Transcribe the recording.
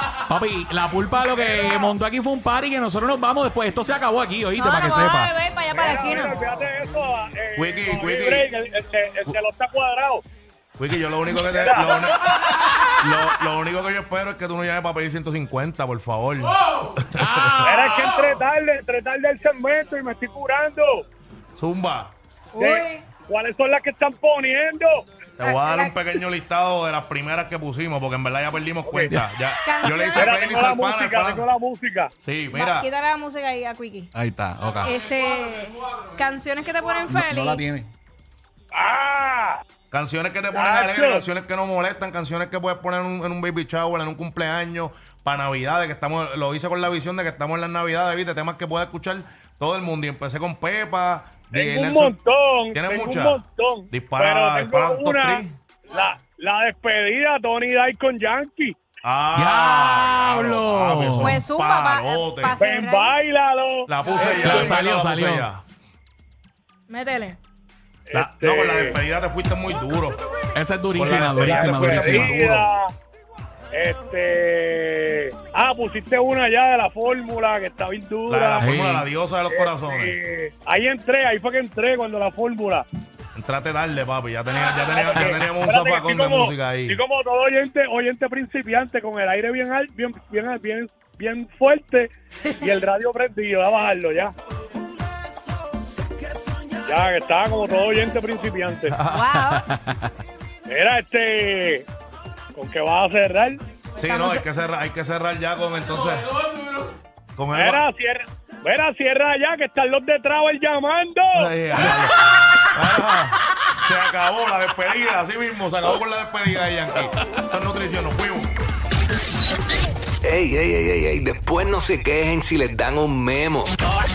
Papi, la pulpa lo que montó aquí fue un party que nosotros nos vamos después. Esto se acabó aquí, oíste, no, para que nos vamos a sepa. beber para allá para la Mira, mira, esquina. fíjate eso. eh, Wiki, con Wiki. Ibra, El, el, el- el que lo está cuadrado. Wiki, yo lo único que te. Lo, uni- lo- lo único que yo espero es que tú no llames para pedir 150, por favor. Ah. Era que entre tarde, entre tarde el cemento y me estoy curando. Zumba. ¿Qué? Uy. ¿Cuáles son las que están poniendo? Te voy a dar un pequeño listado de las primeras que pusimos, porque en verdad ya perdimos cuenta. Ya, yo le hice Mira, playlist tengo la al pana, al música, pana. tengo la música. Sí, Va, mira. Quítale la música ahí a Quickie. Ahí está, ok. Este, canciones que te ponen feliz. tiene. ¡Ah! Canciones que te ponen Ah, alegre, sí. canciones que no molestan, canciones que puedes poner en un, en un baby shower, en un cumpleaños, para navidades, que estamos, lo hice con la visión de que estamos en las navidades, viste, temas que puede escuchar todo el mundo. Y empecé con Pepa, de Tengo un Nelson. montón. Tienes tengo muchas. un montón. Dispara, pero dispara tengo un top una, three. la, la despedida Tony Day con Yankee. Ah, ¡Diablo! papi, eso es Pues un zumba, pa- parote. pa' hacer- Ven, Cerré. bailalo. La puse Eh, ya, la la salió, puse salió. ya. Métele. La- Este- No, con la despedida te fuiste muy duro. Esa es Con durísima, la- durísima, la- la- durísima. la- Despedida. Este. Ah, pusiste una ya de la fórmula que está bien La, de la dura. Sí. fórmula, la diosa de los corazones. Eh, ahí entré, ahí fue que entré cuando la fórmula. Entrate tarde, papi. Ya, tenía- ya, tenía- ya teníamos un Ah, Espérate, que zafacón estoy de como- música ahí. estoy como todo oyente, oyente principiante con el aire bien al- bien, bien, al- bien, bien fuerte y el radio prendido, a bajarlo ya. Ya, que estaba como todo oyente principiante. Wow. Era este. ¿Con qué vas a cerrar? Sí, no, hay que cerrar, hay que cerrar ya con entonces. Con el- Era, cierra. Mira, cierra ya, que están los de Travel llamando. Ay, ay, ay. Ah, se acabó la despedida, así mismo, se acabó con la despedida de Yankee. Esto es nutrición, nos fuimos. Ey, ey, ey, ey, ey, después no se quejen si les dan un memo.